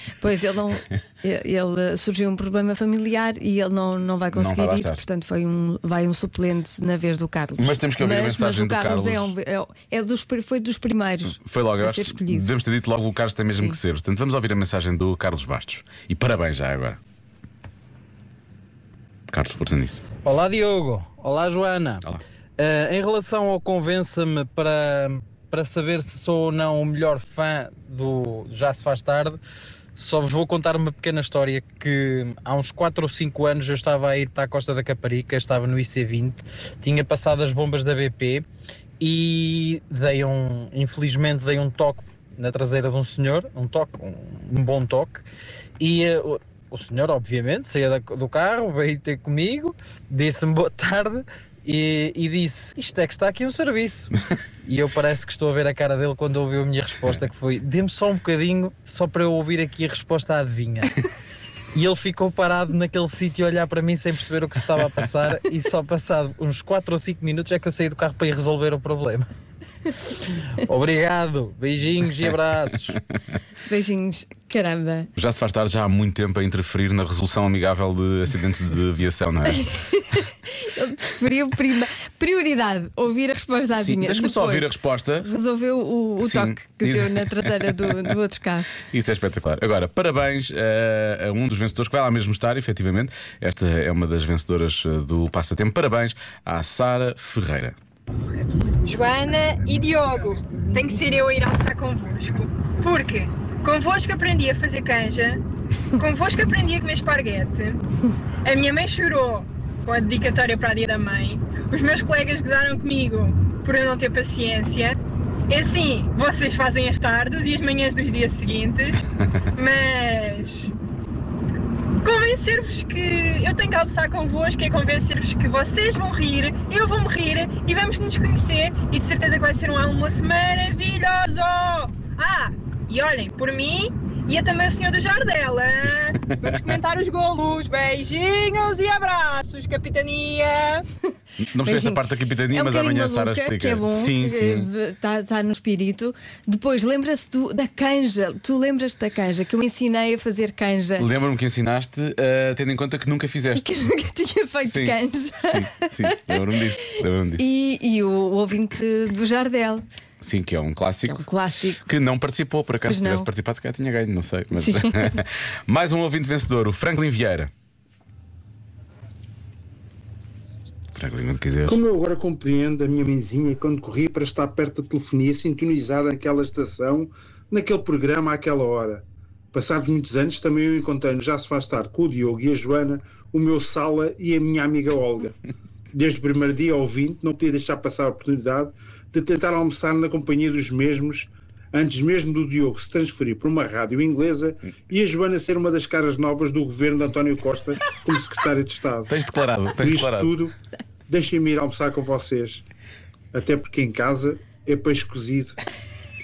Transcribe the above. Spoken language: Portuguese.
Pois ele não ele- ele surgiu um problema familiar e ele não, não vai conseguir Não vai lá ir, estar. portanto foi um vai um suplente na vez do Carlos. Mas temos que ouvir a Mas- mas mensagem o do Carlos, é Carlos. um- é o- é dos pri- foi dos primeiros. Foi logo, a eu ser acho. escolhido. Devemos ter dito logo o Carlos tem mesmo Sim. que ser. Portanto, vamos ouvir a mensagem do Carlos Bastos. E parabéns já agora. Carlos, força nisso. Olá Diogo, olá Joana. Olá. Eh, em relação ao convença-me para, para saber se sou ou não o melhor fã do Já Se Faz Tarde, só vos vou contar uma pequena história que há uns 4 ou 5 anos eu estava a ir para a Costa da Caparica, estava no IC20, tinha passado as bombas da BP e dei um, infelizmente dei um toque na traseira de um senhor, um toque, um, um bom toque, e eh, o- o senhor, obviamente, saía da- do carro, veio ter comigo, disse-me boa tarde e, e disse: Isto é que está aqui um serviço. e eu parece que estou a ver a cara dele quando ouviu a minha resposta, que foi: Dê-me só um bocadinho, só para eu ouvir aqui a resposta à adivinha. E ele ficou parado naquele sítio a olhar para mim sem perceber o que se estava a passar, e só passado uns 4 ou 5 minutos é que eu saí do carro para ir resolver o problema. Obrigado, beijinhos e abraços. Beijinhos, caramba. Já se faz tarde, já há muito tempo a interferir na resolução amigável de acidentes de aviação, não é? Ele preferiu prima- prioridade, ouvir a resposta à Sim, adivinha. deixa-me só Depois, ouvir a resposta. Resolveu o, o Sim. toque que deu na traseira do, do outro carro. Isso é espetacular. Agora, parabéns eh, a um dos vencedores que vai lá mesmo estar, efetivamente. Esta é uma das vencedoras eh, do Passatempo. Parabéns à Sara Ferreira. Joana e Diogo, tem que ser eu a ir almoçar convosco. Porque convosco aprendi a fazer canja, convosco aprendi a comer esparguete, a minha mãe chorou com a dedicatória para a dia da mãe, os meus colegas gozaram comigo por eu não ter paciência. E assim, vocês fazem as tardes e as manhãs dos dias seguintes, mas convencer-vos que eu tenho que almoçar convosco é convencer-vos que vocês vão rir, eu vou me rir e vamos nos conhecer e de certeza que vai ser um almoço maravilhoso! Ah, e olhem, por mim e é também o senhor do Jardel, hein? Vamos comentar os golos, beijinhos e abraços, capitania! Não fiz esta Beijinho. parte da capitania, É um mas bocadinho amanhã a Sara maluca, Que explica. é bom, sim, sim. Está no espírito. Depois, lembra-se do- da canja. Tu lembras-te da canja, que eu ensinei a fazer canja. Lembro-me que ensinaste, eh, tendo em conta que nunca fizeste. que eu nunca tinha feito Sim, canja. sim, sim. Lembro-me disso. Lembro-me disso. é E, e o, o ouvinte do Jardel, Sim, que é um que é clássico. um clássico. Que não participou, por acaso Pois se não. tivesse participado, se calhar tinha ganho, não sei. Mas... Sim. Mais um ouvinte vencedor, o Franklin Vieira. Franklin, não quiser. Como eu agora compreendo a minha mãezinha quando corria para estar perto da telefonia sintonizada naquela estação naquele programa àquela hora. Passados muitos anos também eu encontrei no Já Se Faz Tarde com o Diogo e a Joana, o meu Sala e a minha amiga Olga. Desde o primeiro dia ao 20 não podia deixar passar a oportunidade de tentar almoçar na companhia dos mesmos antes mesmo do Diogo se transferir para uma rádio inglesa e a Joana ser uma das caras novas do governo de António Costa como secretária de Estado. Tens declarado, Por tens isto declarado. tudo, deixem-me ir almoçar com vocês. Até porque em casa é peixe cozido.